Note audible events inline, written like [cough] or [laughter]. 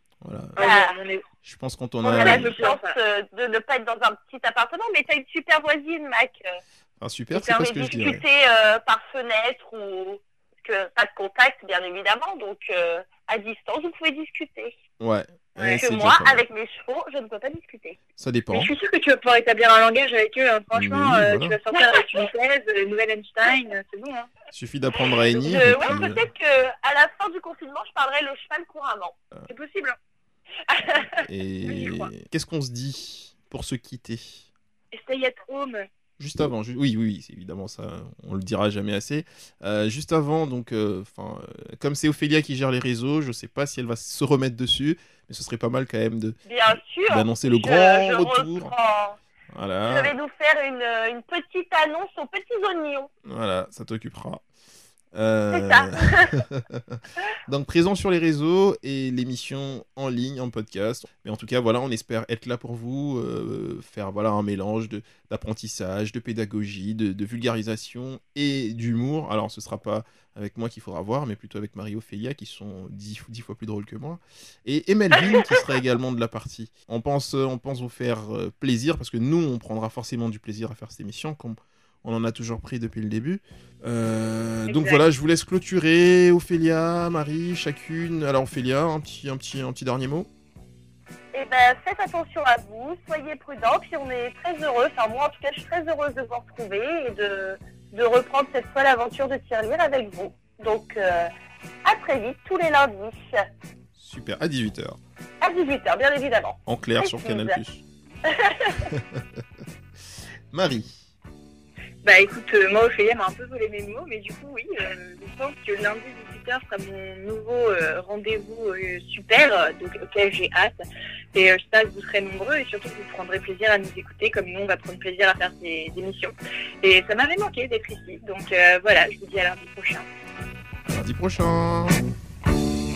Voilà. Ah, non, on est- Je pense quand on On a a Elle a Ouais. la chance euh, de ne pas être dans un petit appartement, mais t'as une super voisine, Mac. euh, un qui super, c'est pas permet ce de que je dirais. discuter euh, par fenêtre ou parce que pas de contact, bien évidemment. Donc euh, à distance, vous pouvez discuter. Ouais. Ouais, que c'est moi, déjà pas mal. avec mes chevaux, je ne peux pas discuter. Ça Mais dépend. je suis sûre que tu vas pouvoir établir un langage avec eux. hein. Franchement, Oui, euh, voilà. tu vas sortir avec une thèse, euh, nouvelle Einstein, euh, c'est bon. Hein. Suffit d'apprendre à Je- hennir. et ouais, puis, euh, Euh. peut-être que à la fin du confinement, je parlerai le cheval couramment. C'est possible. hein. Et Oui, je crois. qu'est-ce qu'on se dit pour se quitter Et Stay at home. Juste avant, ju- oui, oui, oui, c'est évidemment ça, on le dira jamais assez. Euh, juste avant, donc, euh, 'fin, euh, comme c'est Ophélia qui gère les réseaux, je sais pas si elle va se remettre dessus, mais ce serait pas mal quand même de Bien sûr. d'annoncer Ben, le Ah, je- grand je retour. Hein. reprends. Je Voilà, vais nous faire une, une petite annonce aux petits oignons. voilà, ça t'occupera. Euh, C'est ça. [laughs] Donc présent sur les réseaux et l'émission en ligne, en podcast. Mais en tout cas, voilà, on espère être là pour vous, euh, faire voilà un mélange de d'apprentissage, de pédagogie, de, de vulgarisation et d'humour. Alors ce sera pas avec moi qu'il faudra voir, mais plutôt avec Mario Felia qui sont dix, dix fois plus drôles que moi et, et Melvin qui sera également de la partie. On pense, euh, on pense vous faire euh, plaisir parce que nous, on prendra forcément du plaisir à faire cette émission comme on en a toujours pris depuis le début. Euh, donc Exact. voilà, je vous laisse clôturer. Ophélia, Marie, chacune. Alors Ophélia, un petit, un petit, un petit dernier mot. Eh ben, faites attention à vous, soyez prudents, puis on est très heureux, enfin moi en tout cas je suis très heureuse de vous retrouver et de, de reprendre cette fois l'aventure de tirelire avec vous. Donc euh, à très vite, tous les lundis, Super, à 18h, à 18h bien évidemment. en clair sur Canal+. [laughs] Marie, Bah écoute, euh, moi Ophélie m'a un peu volé mes mots, mais du coup oui, euh, je pense que lundi 18h sera mon nouveau euh, rendez-vous euh, super, euh, donc auquel j'ai hâte. Et euh, j'espère que vous serez nombreux et surtout que vous prendrez plaisir à nous écouter comme nous on va prendre plaisir à faire ces émissions. Et ça m'avait manqué d'être ici, donc euh, voilà, je vous dis à lundi prochain. à lundi prochain.